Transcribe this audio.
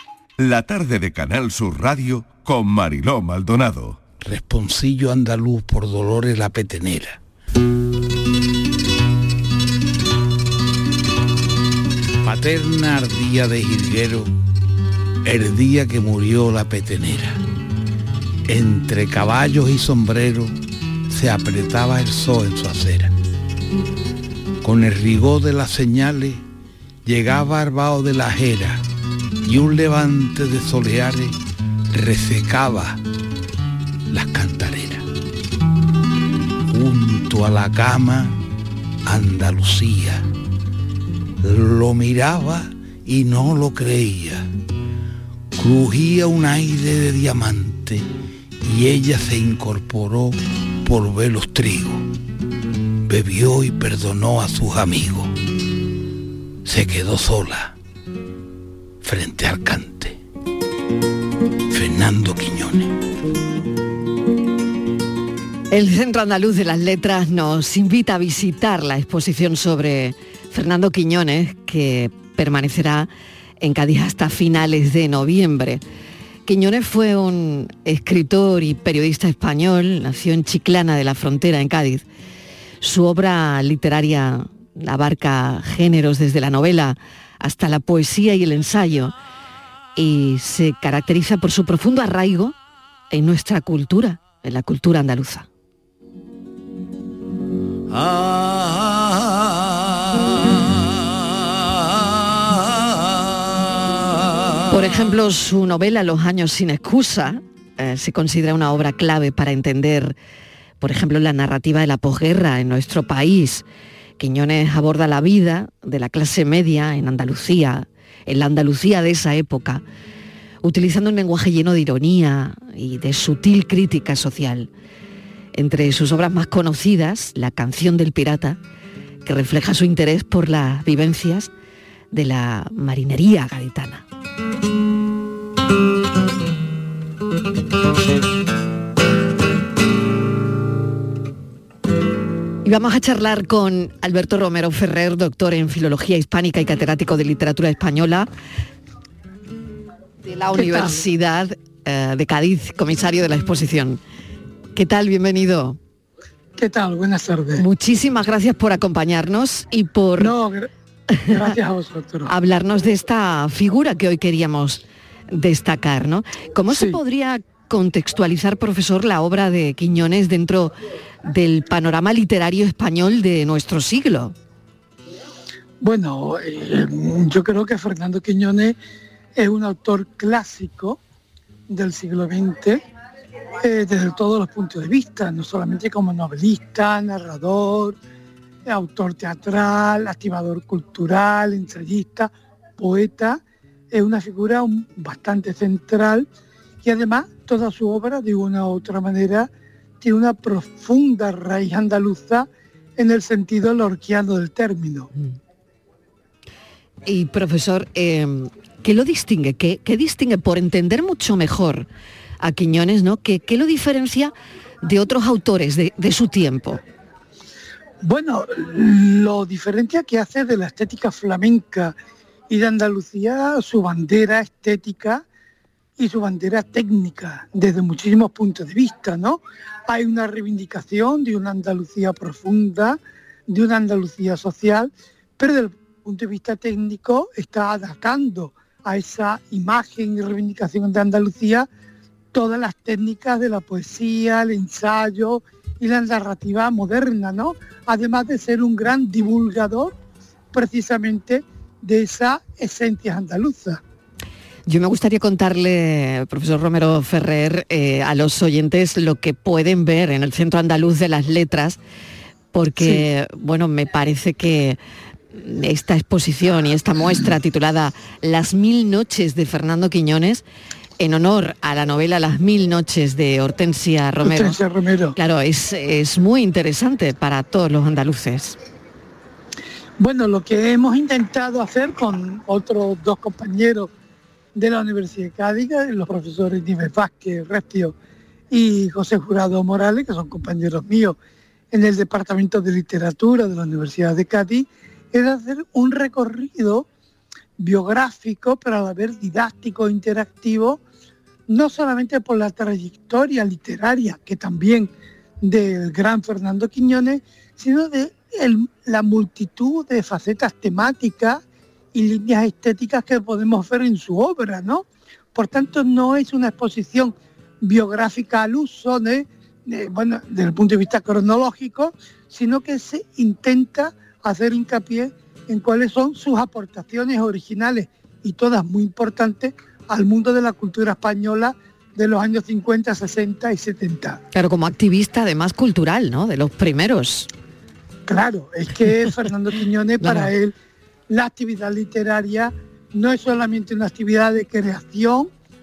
La tarde de Canal Sur Radio con Mariló Maldonado. Responsillo andaluz por Dolores la Petenera. Paterna ardía de jilguero el día que murió la petenera. Entre caballos y sombreros se apretaba el sol en su acera. Con el rigor de las señales llegaba Arbao de la Jera y un levante de soleares resecaba las cantareras. Junto a la cama, Andalucía. Lo miraba y no lo creía. Crujía un aire de diamante y ella se incorporó por ver los trigos. Bebió y perdonó a sus amigos. Se quedó sola frente al cante. Fernando Quiñones. El Centro Andaluz de las Letras nos invita a visitar la exposición sobre Fernando Quiñones, que permanecerá en Cádiz hasta finales de noviembre. Quiñones fue un escritor y periodista español, nació en Chiclana de la Frontera, en Cádiz. Su obra literaria abarca géneros desde la novela hasta la poesía y el ensayo y se caracteriza por su profundo arraigo en nuestra cultura, en la cultura andaluza. Por ejemplo, su novela Los años sin excusa eh, se considera una obra clave para entender, por ejemplo, la narrativa de la posguerra en nuestro país. Quiñones aborda la vida de la clase media en Andalucía, en la Andalucía de esa época, utilizando un lenguaje lleno de ironía y de sutil crítica social. Entre sus obras más conocidas, La canción del pirata, que refleja su interés por las vivencias de la marinería gaditana. Vamos a charlar con Alberto Romero Ferrer, doctor en Filología Hispánica y catedrático de Literatura Española de la Universidad eh, de Cádiz, comisario de la exposición. ¿Qué tal? Bienvenido. ¿Qué tal? Buenas tardes. Muchísimas gracias por acompañarnos y por No, gra- gracias a vosotros. hablarnos de esta figura que hoy queríamos destacar, ¿no? ¿Cómo se podría contextualizar, profesor, la obra de Quiñones dentro del panorama literario español de nuestro siglo? Bueno, eh, yo creo que Fernando Quiñones es un autor clásico del siglo XX eh, desde todos los puntos de vista, no solamente como novelista, narrador, autor teatral, activador cultural, ensayista, poeta, es una figura bastante central y además toda su obra, de una u otra manera, tiene una profunda raíz andaluza en el sentido lorquiano del término. Y profesor, eh, ¿qué lo distingue? ¿Qué, qué distingue por entender mucho mejor a Quiñones, ¿no? ¿Qué, qué lo diferencia de otros autores de, de su tiempo? Bueno, lo diferencia que hace de la estética flamenca y de Andalucía su bandera estética y su bandera técnica desde muchísimos puntos de vista, ¿no? Hay una reivindicación de una Andalucía profunda, de una Andalucía social, pero desde el punto de vista técnico está adaptando a esa imagen y reivindicación de Andalucía todas las técnicas de la poesía, el ensayo y la narrativa moderna, ¿no? Además de ser un gran divulgador precisamente de esa esencia andaluza. Yo me gustaría contarle, profesor Romero Ferrer, eh, a los oyentes lo que pueden ver en el Centro Andaluz de las Letras, porque, bueno, me parece que esta exposición y esta muestra titulada Las mil noches de Fernando Quiñones, en honor a la novela Las mil noches de Hortensia Romero, Hortensia Romero. claro, es, es muy interesante para todos los andaluces. Bueno, lo que hemos intentado hacer con otros dos compañeros de la Universidad de Cádiz, los profesores Nieves Vázquez, Restio y José Jurado Morales, que son compañeros míos en el Departamento de Literatura de la Universidad de Cádiz, era hacer un recorrido biográfico, pero a la vez didáctico, interactivo, no solamente por la trayectoria literaria, que también del gran Fernando Quiñones, sino de la multitud de facetas temáticas y líneas estéticas que podemos ver en su obra, ¿no? Por tanto, no es una exposición biográfica al uso de, bueno, desde el punto de vista cronológico, sino que se intenta hacer hincapié en cuáles son sus aportaciones originales y todas muy importantes al mundo de la cultura española de los años 50, 60 y 70. Claro, como activista además cultural, ¿no? De los primeros. Claro, es que Fernando Quiñones para él la actividad literaria no es solamente una actividad de creación,